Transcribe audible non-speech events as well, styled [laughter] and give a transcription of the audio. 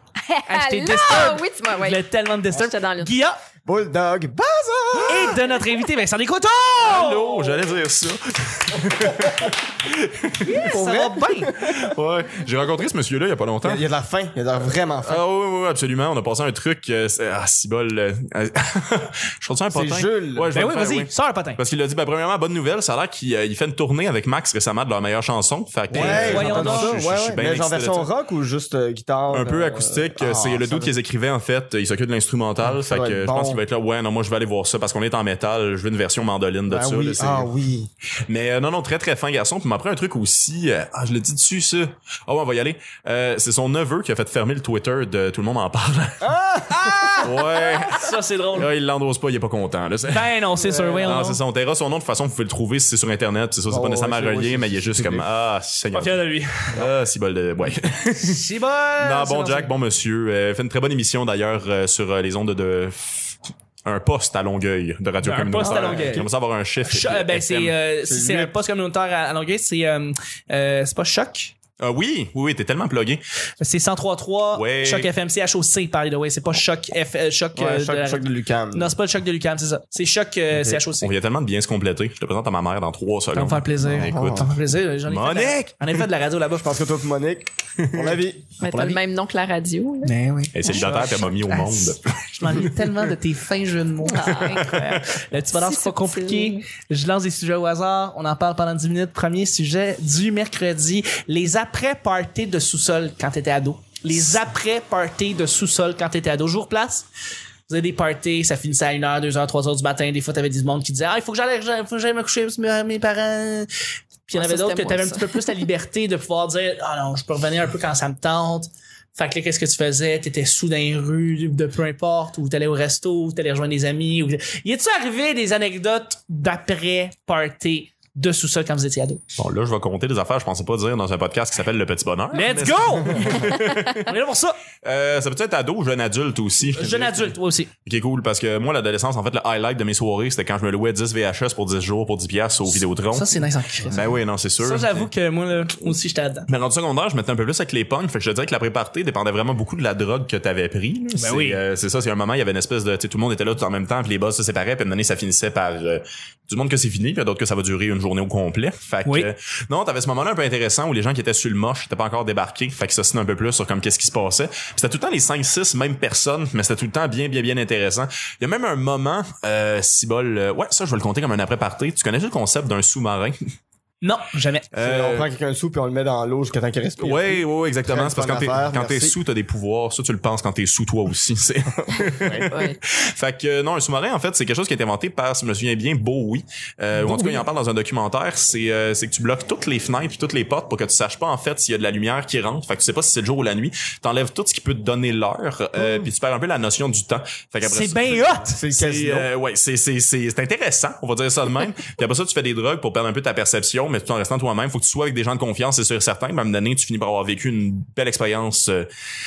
Acheter Allô! Disturb. Ah, Oui, tu m'as. je l'ai Ouais. tellement de disturb. J'étais dans le- Guilla Bulldog, bazar! et de notre invité Vincent Descoteaux. Allô, j'allais dire ça. [laughs] Ça va bien. Ouais. J'ai rencontré ce monsieur-là il y a pas longtemps. Il y a de la faim, il y a de la vraiment faim. Ah oui, oui, oui, absolument. On a passé un truc. euh, c'est- ah, si bol. euh, [laughs] je trouve ça important. Jules. Ouais, je Ben vais le oui, faire, vas-y, oui. sors un patin. Parce qu'il a dit, ben, premièrement, bonne nouvelle, ça a l'air qu'il euh, il fait une tournée avec Max récemment de leurs meilleures chansons. Fait que, Ouais, voyons j'entends donc. ça. je- je- ouais, je suis ouais. bien Mais genre excité de version ça. rock ou juste euh, guitare? Un peu euh, acoustique, ah, c'est le ça doute qu'ils écrivaient en fait. Il s'occupe de l'instrumental, ça fait doit que être je pense bon. qu'il va être là. Ouais, non, moi je vais aller voir ça parce qu'on est en métal. Je veux une version mandoline de Ah ça. là, oui, c'est- ah oui. Mais euh, non, non, très très fin garçon. Puis il m'a appris un truc aussi. euh, ah, je le dis dessus ça. Ah ouais, on va y aller. Euh, c'est son neveu qui a fait fermer le Twitter de tout le monde en parle. Ah! [laughs] ouais. Ça, c'est drôle. Là, il l'endosse pas, il est pas content. Là, c'est- Ben non, c'est sûr, oui, non, on c'est ça. On taira son nom de toute façon. Vous pouvez le trouver si c'est sur internet. C'est ça, c'est Oh, pas nécessairement ouais, c'est- relié, ouais, mais il est c'est- juste c'est comme public. ah, Seigneur. fier de [laughs] lui. Ah, si bol de ouais. C'est bon. Ah, Non, c'est bon Jack, bon monsieur. Euh, fait une très bonne émission d'ailleurs euh, sur euh, les ondes de un poste à Longueuil de radio Un communautaire. poste à Longueuil. J'aimerais savoir un chiffre. Cho- euh, ben, FM. c'est, euh, si c'est un poste communautaire à, à Longueuil, c'est, euh, euh, c'est pas Choc. Ah oui, oui, oui, t'es tellement plugué. C'est 1033 Ouais. Choc FM, c'est HOC, par the way. C'est pas Choc, F, euh, Choc, euh, Ouais, de la- choc, choc de Lucam. Non, c'est pas le Choc de Lucam, c'est ça. C'est Choc, euh, c'est HOC. On vient tellement de bien se compléter. Je te présente à ma mère dans trois Ça va me secondes. faire plaisir. Écoute. Ça me fait plaisir. J'en ai Fait Monique! de la, j'en ai fait de la radio là-bas, je Je pense que toi et Monique, on la vit. Mais la t'as le vie. même nom que la radio. là. Mais Ben oui. Et c'est le dentaire qu'elle m'a mis au monde. [laughs] Je m'ennuie tellement de tes fins jeux [laughs] de mots. Ah, Incroyable. Le petit bonheur, Si c'est pas subtil. compliqué. Je lance des sujets au hasard. On en parle pendant 10 minutes. Premier sujet du mercredi. Les après-parties de sous-sol quand t'étais ado. Les après-parties de sous-sol quand t'étais ado. Jour place. Vous avez des parties, ça finissait à 1h, 2h, 3h du matin. Des fois, t'avais du monde qui disait Ah, il faut que j'aille faut que j'aille me coucher parce que mes- mes parents. Puis il y en Ouais, avait Ah, ça, d'autres que c'était t'avais moi, un ça. petit peu plus la liberté de pouvoir dire Ah non, je peux revenir un peu quand ça me tente. Fait que là, qu'est-ce que tu faisais? T'étais sous dans les rues, de peu importe, ou t'allais au resto, ou t'allais rejoindre des amis. Ou... Y est-tu arrivé des anecdotes d'après-party de sous-sol quand vous étiez ado? Bon, là, je vais compter des affaires, je pensais pas dire dans un podcast qui s'appelle Le Petit Bonheur. Let's go! On est là pour ça! Euh, ça peut être ado ou jeune adulte aussi. Euh, Jeune adulte, toi aussi. Qui est cool, parce que moi, l'adolescence, en fait, le highlight de mes soirées, c'était quand je me louais 10 VHS pour 10 jours, pour 10 piastres au Vidéotron. Ça, c'est nice en crise. Ben oui, non, c'est sûr. Ça, j'avoue que moi, là, aussi, j'étais là-dedans. Mais rendu secondaire, je mettais un peu plus avec les punks. Fait que je te dirais que la préparté dépendait vraiment beaucoup de la drogue que t'avais pris. c'est, Ben oui. euh, c'est ça, c'est un moment, il y avait une espèce de, tu sais, tout le monde était là tout en même temps, puis les boss se séparaient, puis à un moment donné, ça finissait par, euh, du monde que c'est fini, puis d'autres que ça va durer une journée au complet. Fait que, Oui. euh, non, t'avais ce moment-là un peu intéressant où les gens qui étaient sur le moche n'étaient pas encore débarqués. Fait que ça signe un peu plus sur comme qu'est-ce qui se passait. Puis c'était tout le temps les 5, 6 mêmes personnes, mais c'était tout le temps bien, bien, bien intéressant. Il y a même un moment, euh, Cibol, euh, ouais, ça, je vais le compter comme un après-party. Tu connais le concept d'un sous-marin? Non, jamais. Euh, On prend quelqu'un sous puis on le met dans l'eau jusqu'à temps qu'il respire. Ouais, ouais, ouais, exactement. Très C'est parce que bonne quand t'es, affaire, quand t'es merci. sous, t'as des pouvoirs. Ça, tu le penses quand t'es sous toi aussi. C'est... [laughs] Ouais. fait que euh, non, un sous-marin, en fait, c'est quelque chose qui est inventé par, si je me souviens bien, Bowie. Euh, ou en tout cas, il en parle dans un documentaire. C'est, euh, c'est que tu bloques toutes les fenêtres puis toutes les portes pour que tu saches pas, en fait, s'il y a de la lumière qui rentre. Fait que tu sais pas si c'est le jour ou la nuit. T'enlèves tout ce qui peut te donner l'heure. Euh, Hmm. Puis tu perds un peu la notion du temps. Fait qu'après C'est ça- bien hot! C'est le c'est casino. euh, ouais, c'est c'est c'est c'est intéressant, on va dire ça de même. Puis après ça tu fais des drogues pour perdre un peu ta perception, mais tout en restant toi-même, faut que tu sois avec des gens de confiance, c'est sûr et certain. Puis à un moment donné, tu finis par avoir vécu une belle expérience euh,